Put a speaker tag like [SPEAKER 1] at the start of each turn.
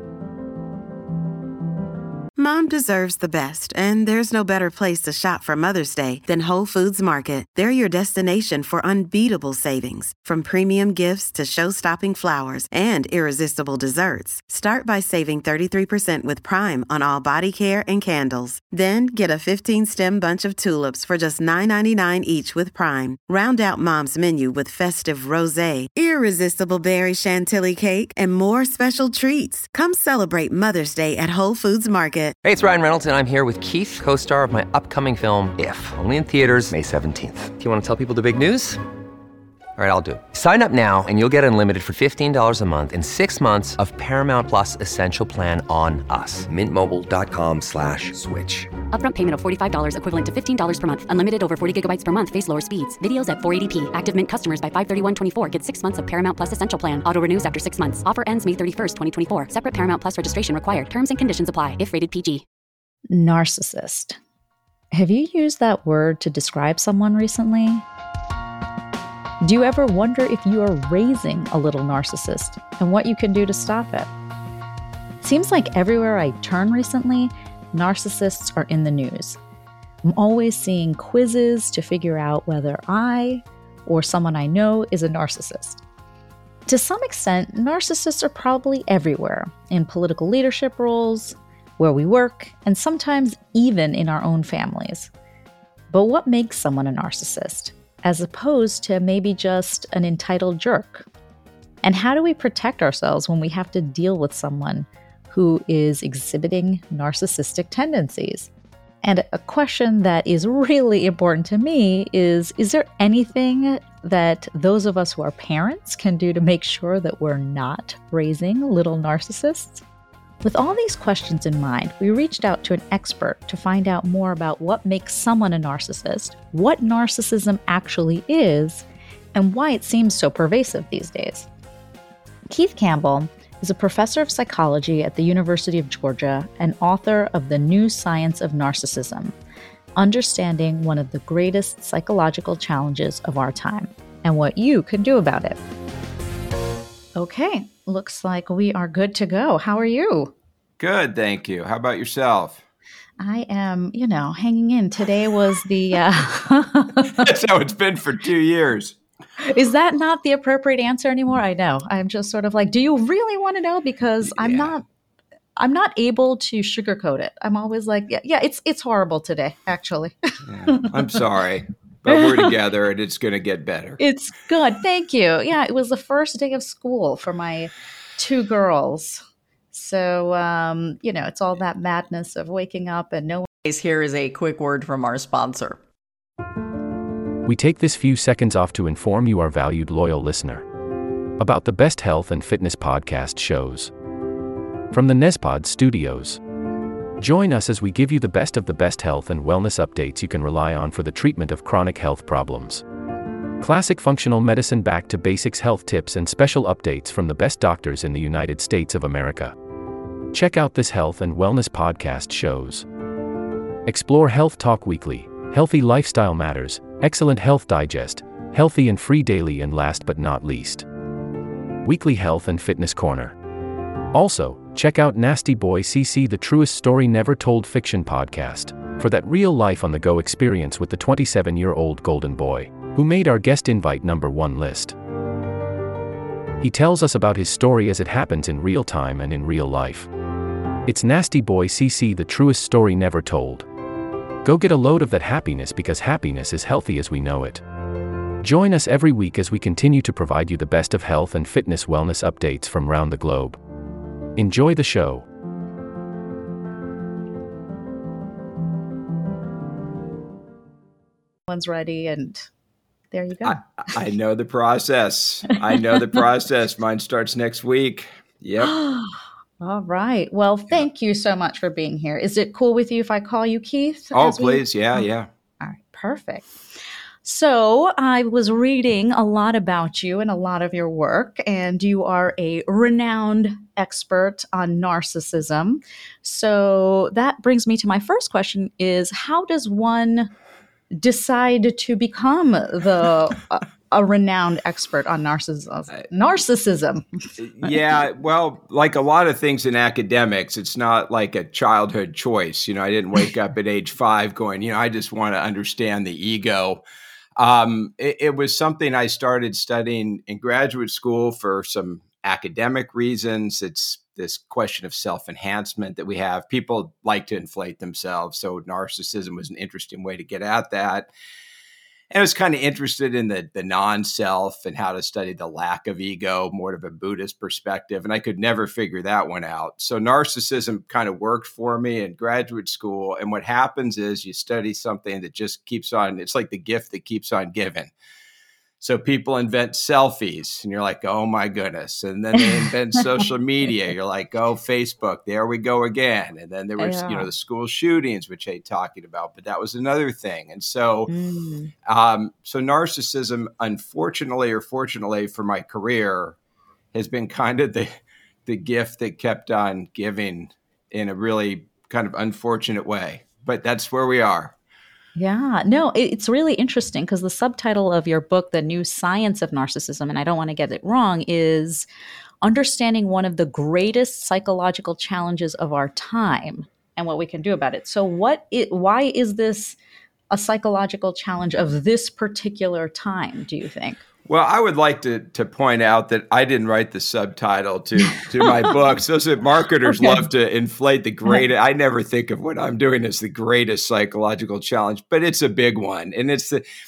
[SPEAKER 1] Mom deserves the best, and there's no better place to shop for Mother's Day than Whole Foods Market. They're your destination for unbeatable savings, from premium gifts to show-stopping flowers and irresistible desserts. Start by saving 33% with Prime on all body care and candles. Then get a 15-stem bunch of tulips for just $9.99 each with Prime. Round out Mom's menu with festive rosé, irresistible berry chantilly cake, and more special treats. Come celebrate Mother's Day at Whole Foods Market.
[SPEAKER 2] Hey, it's Ryan Reynolds, and I'm here with Keith, co star of my upcoming film, If, only in theaters, May 17th. Do you want to tell people the big news? All right, I'll do it. Sign up now and you'll get unlimited for $15 a month in six months of Paramount Plus Essential Plan on us. Mintmobile.com slash switch.
[SPEAKER 3] Upfront payment of $45 equivalent to $15 per month. Unlimited over 40 gigabytes per month. Face lower speeds. Videos at 480p. Active Mint customers by 531.24 get six months of Paramount Plus Essential Plan. Auto renews after six months. Offer ends May 31st, 2024. Separate Paramount Plus registration required. Terms and conditions apply if rated PG.
[SPEAKER 4] Narcissist. Have you used that word to describe someone recently? Do you ever wonder if you are raising a little narcissist and what you can do to stop it? Seems like everywhere I turn recently, narcissists are in the news. I'm always seeing quizzes to figure out whether I or someone I know is a narcissist. To some extent, narcissists are probably everywhere in political leadership roles, where we work, and sometimes even in our own families. But what makes someone a narcissist? As opposed to maybe just an entitled jerk? And how do we protect ourselves when we have to deal with someone who is exhibiting narcissistic tendencies? And a question that is really important to me is Is there anything that those of us who are parents can do to make sure that we're not raising little narcissists? With all these questions in mind, we reached out to an expert to find out more about what makes someone a narcissist, what narcissism actually is, and why it seems so pervasive these days. Keith Campbell is a professor of psychology at the University of Georgia and author of The New Science of Narcissism Understanding One of the Greatest Psychological Challenges of Our Time and What You Can Do About It. Okay, looks like we are good to go. How are you?
[SPEAKER 5] Good, thank you. How about yourself?
[SPEAKER 4] I am, you know, hanging in. Today was the. Uh...
[SPEAKER 5] That's how it's been for two years.
[SPEAKER 4] Is that not the appropriate answer anymore? I know. I'm just sort of like, do you really want to know? Because I'm not. I'm not able to sugarcoat it. I'm always like, yeah, yeah, it's it's horrible today, actually.
[SPEAKER 5] yeah, I'm sorry but we're together and it's going to get better.
[SPEAKER 4] It's good. Thank you. Yeah, it was the first day of school for my two girls. So, um, you know, it's all that madness of waking up and no one.
[SPEAKER 6] Here is a quick word from our sponsor.
[SPEAKER 7] We take this few seconds off to inform you, our valued loyal listener, about the best health and fitness podcast shows. From the Nezpod studios. Join us as we give you the best of the best health and wellness updates you can rely on for the treatment of chronic health problems. Classic functional medicine back to basics health tips and special updates from the best doctors in the United States of America. Check out this health and wellness podcast shows. Explore Health Talk Weekly, Healthy Lifestyle Matters, Excellent Health Digest, Healthy and Free Daily, and last but not least, Weekly Health and Fitness Corner. Also, check out Nasty Boy CC, the truest story never told fiction podcast, for that real life on the go experience with the 27 year old Golden Boy, who made our guest invite number one list. He tells us about his story as it happens in real time and in real life. It's Nasty Boy CC, the truest story never told. Go get a load of that happiness because happiness is healthy as we know it. Join us every week as we continue to provide you the best of health and fitness wellness updates from around the globe. Enjoy the show.
[SPEAKER 4] One's ready, and there you go.
[SPEAKER 5] I, I know the process. I know the process. Mine starts next week. Yep.
[SPEAKER 4] All right. Well, thank you so much for being here. Is it cool with you if I call you Keith?
[SPEAKER 5] Oh, please. We- yeah, oh. yeah.
[SPEAKER 4] All right. Perfect. So, I was reading a lot about you and a lot of your work, and you are a renowned expert on narcissism. So, that brings me to my first question is how does one decide to become the uh, a renowned expert on narcissism. Narcissism.
[SPEAKER 5] yeah, well, like a lot of things in academics, it's not like a childhood choice. You know, I didn't wake up at age five going, you know, I just want to understand the ego. Um, it, it was something I started studying in graduate school for some academic reasons. It's this question of self enhancement that we have. People like to inflate themselves. So, narcissism was an interesting way to get at that and I was kind of interested in the the non-self and how to study the lack of ego, more of a Buddhist perspective, and I could never figure that one out. So narcissism kind of worked for me in graduate school. And what happens is you study something that just keeps on. It's like the gift that keeps on giving. So people invent selfies, and you're like, oh my goodness. And then they invent social media. You're like, oh, Facebook, there we go again. And then there was, yeah. you know, the school shootings, which I talking about, but that was another thing. And so, mm. um, so narcissism, unfortunately or fortunately for my career, has been kind of the the gift that kept on giving in a really kind of unfortunate way. But that's where we are.
[SPEAKER 4] Yeah, no, it's really interesting because the subtitle of your book, The New Science of Narcissism, and I don't want to get it wrong, is understanding one of the greatest psychological challenges of our time and what we can do about it. So, what? It, why is this a psychological challenge of this particular time? Do you think?
[SPEAKER 5] Well, I would like to to point out that I didn't write the subtitle to to my books. Those marketers okay. love to inflate the greatest. I never think of what I'm doing as the greatest psychological challenge, but it's a big one, and it's the